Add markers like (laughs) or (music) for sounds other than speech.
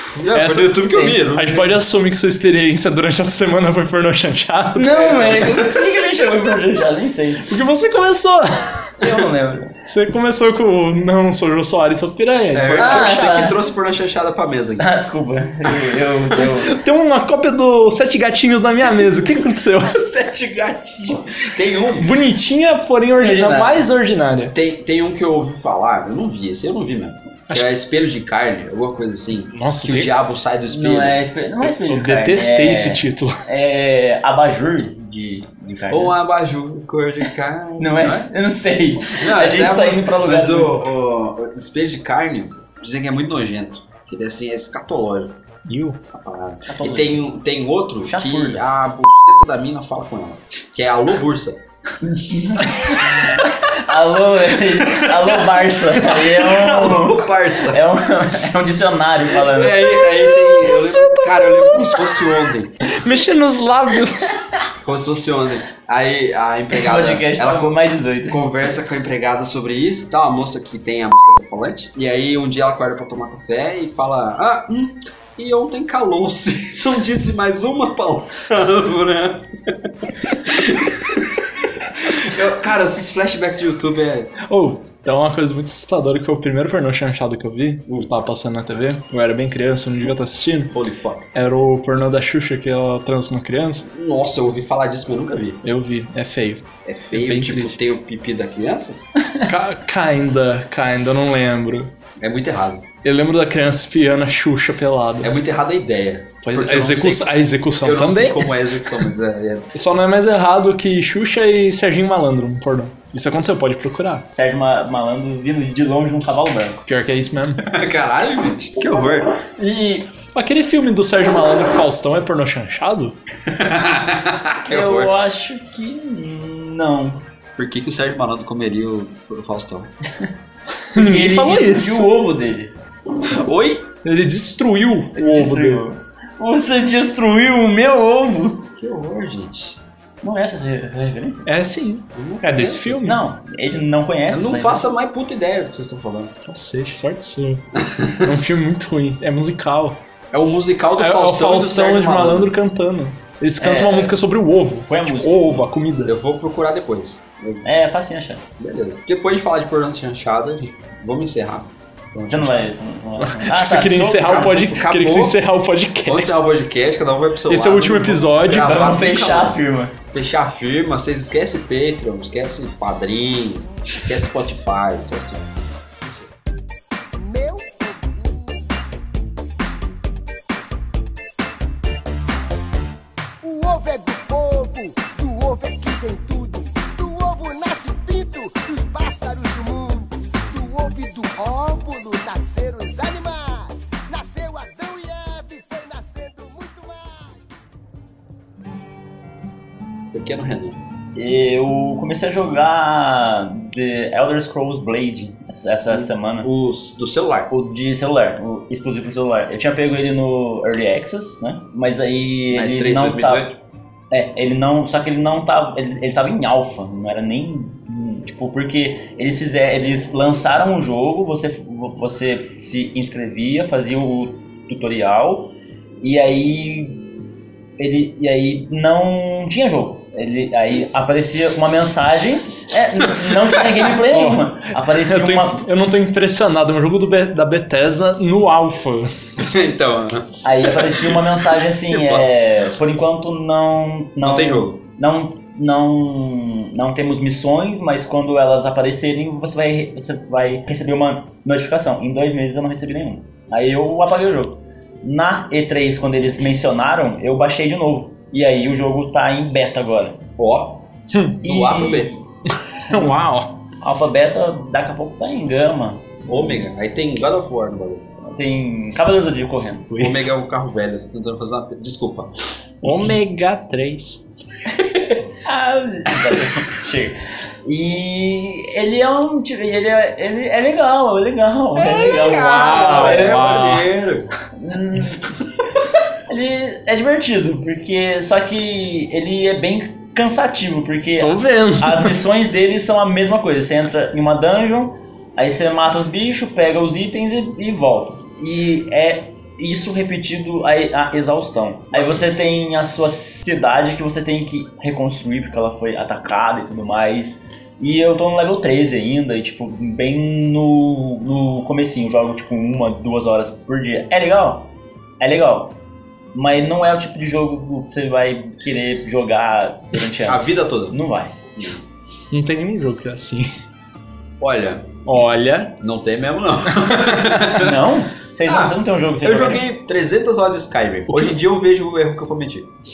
É, foi no YouTube que eu vi. não- A gente pode assumir que sua experiência durante essa semana foi pornô chanchado? Não, é. Por que ele chegou pro já Nem sei. Porque você começou! Eu não lembro. Você começou com o Não, sou o Jô Soares, sou piranha. É, Ah, você tá. que trouxe pornô chanchada pra mesa aqui. Ah, desculpa. Eu, eu, eu- Tem uma cópia do Sete Gatinhos na minha mesa. O que aconteceu? (laughs) Sete gatinhos. Tem um. Bonitinha, porém ordinária. Ordinária. Mais ordinária. Tem, tem um que eu ouvi falar, eu não vi, esse eu não vi mesmo. Que é espelho de carne, alguma coisa assim. Nossa, que o tem- diabo sai do espelho. Não é, espe- não é espelho Eu de carne, detestei é- esse título. É abajur de, de carne. Ou abajur, cor de carne. Não é, eu não sei. Não, a essa gente é tá indo pra lugar. Mas o, o- o espelho de carne, dizem que é muito nojento. Que ele é assim, é escatológico. Iu. a parada. E Escatológico. tem, um- tem outro Chafurda. que a buceta da mina fala com ela. Que é a Lobursa. Alô, (laughs) é- alô Barça. Aí (laughs) (laughs) é um, Barça. é um, (laughs) é tá um dicionário falando. É, aí, aí tem, eu lembro, cara, eu lembro como se fosse ontem. Mexendo nos lábios. Como se fosse ontem. Aí a Esse empregada, podcast ela tá com mais 18. conversa com a empregada sobre isso, tá? A moça que tem a moça falante. E aí um dia ela acorda pra tomar café e fala: Ah, hum, e ontem calou-se. (laughs) Não disse mais uma palavra. (laughs) Eu- cara, esses flashbacks de YouTube é. Ou, então uma coisa muito assustadora que foi o primeiro pornô chanchado que eu vi, tava passando na TV, eu era bem criança, não devia estar assistindo, Holy fuck. era o pornô da Xuxa que é ela transa uma criança, Nossa, eu ouvi falar disso, mas eu nunca vi. eu vi, é feio. É É feio, bem tipo, triste. ter o pipi da criança? Ca kinda, kinda, eu não lembro. É muito errado. Eu lembro da criança espiando a Xuxa pelada. É muito errada a ideia. Pois- Porque a, eu não sei- execução, a execução Eu não sei também. como é a execução, mas é, é- Só não é mais errado que Xuxa e Serginho Malandro no pornô. Isso aconteceu, pode procurar. Sérgio Ma- Malandro vindo de longe num cavalo branco. Pior que é isso mesmo. (laughs) Caralho, gente. Que horror. E Aquele filme do Sérgio Malandro com Faustão é pornô chanchado? Que horror. eu acho que não. Por que, que o Sérgio Malandro comeria o, o Faustão? Porque Ninguém ele falou destruiu isso. o ovo dele. Oi? Ele destruiu o ovo dele. Destruiu. Você destruiu o meu ovo. Que horror, gente. Não é essa essa referência? É sim. É desse filme. Não, ele não conhece. Eu não essa faço a mais puta ideia do que vocês estão falando. Cacete, sorte sua. É um filme muito ruim. É musical. É o musical do É, é o Faustão, e do Faustão Sérgio de Malandro cantando. Eles cantam É. uma música sobre o ovo. Põe a Tipo, música. ovo, a comida. Eu vou procurar depois. Eu- É, facinho achar. beleza. Depois de falar de Pornô Chanchada, vamos encerrar. Você não vai. Você não vai. Ah, você tá, queria sou- encerrar o acabou, podcast. Queria que você acabou. encerrar o Vamos podcast. encerrar o podcast, cada um vai pro seu Esse é o lado. último episódio. Vamos gravar Vamos nunca fechar a mais. firma. Fechar a firma. Vocês esquecem Patreon, esquecem Padrim, esquece Spotify, essas coisas. O ovo é do povo, do ovo é que vem tudo. Do ovo nasce o pinto e os pássaros do mundo. Do ovo e do óvulo nasceram os animais. Nasceu Adão e Eve, foi nascendo muito mais. Pequeno Renan. Eu comecei a jogar The Elder Scrolls Blade essa, essa Hum. semana. Os do celular. (laughs) O de celular, o exclusivo pro celular. Eu tinha pego ele no Early Access, né? Mas aí Na ele E3 não 2018. tava. É, ele não. Só que ele não tava. Ele, ele tava em alpha, não era nem. Tipo, porque eles fizeram. Eles lançaram o jogo, você, você se inscrevia, fazia o tutorial, e aí. Ele, e aí não tinha jogo. Ele, aí aparecia uma mensagem. É, n- não tinha gameplay nenhuma. Aparecia Eu, tô uma, im- eu não tô impressionado, é um jogo do Be- da Bethesda no Alpha. (laughs) então, Aí aparecia uma (laughs) mensagem assim, Que é, por enquanto não, não não tem jogo. não não não temos missões, mas quando elas aparecerem você vai você vai receber uma notificação. Em dois meses eu não recebi nenhuma. Aí eu apaguei o jogo. Na E3 quando eles mencionaram eu baixei de novo. E aí o jogo tá em beta agora. Ó, do e A pro B. Um Uau! Alfa beta daqui a pouco tá em gama. Ômega. Aí tem God of War no bagulho. Tem Cavaleiros do Zodíaco correndo. (laughs) Ômega é um carro velho. eu Tô tentando fazer uma. Desculpa. Ômega 3. Ah, Chega. E ele é um. tipo, Ele é, ele é legal, é legal. É legal. uau, é- uau. Ah, maneiro. Hum. ele é divertido, porque. Só que ele é bem cansativo, porque Tô vendo. as missões dele são a mesma coisa. Você entra em uma dungeon, aí você mata os bichos, pega os itens e, e volta. E é isso repetido a, a exaustão. Aí você tem a sua cidade que você tem que reconstruir porque ela foi atacada e tudo mais. E eu tô no level 13 ainda, e tipo, bem no, no comecinho, jogo tipo uma, duas horas por dia. É legal? É legal. Mas não é o tipo de jogo que você vai querer jogar durante A anos. vida toda. Não vai. Não tem nenhum jogo que é assim. Olha, Olha, Não tem mesmo, não. Não? Vocês Ah, não, você não tem um jogo que você Eu joga, né? joguei 300 horas de Skyrim. O Hoje que- em dia eu vejo o erro que eu cometi.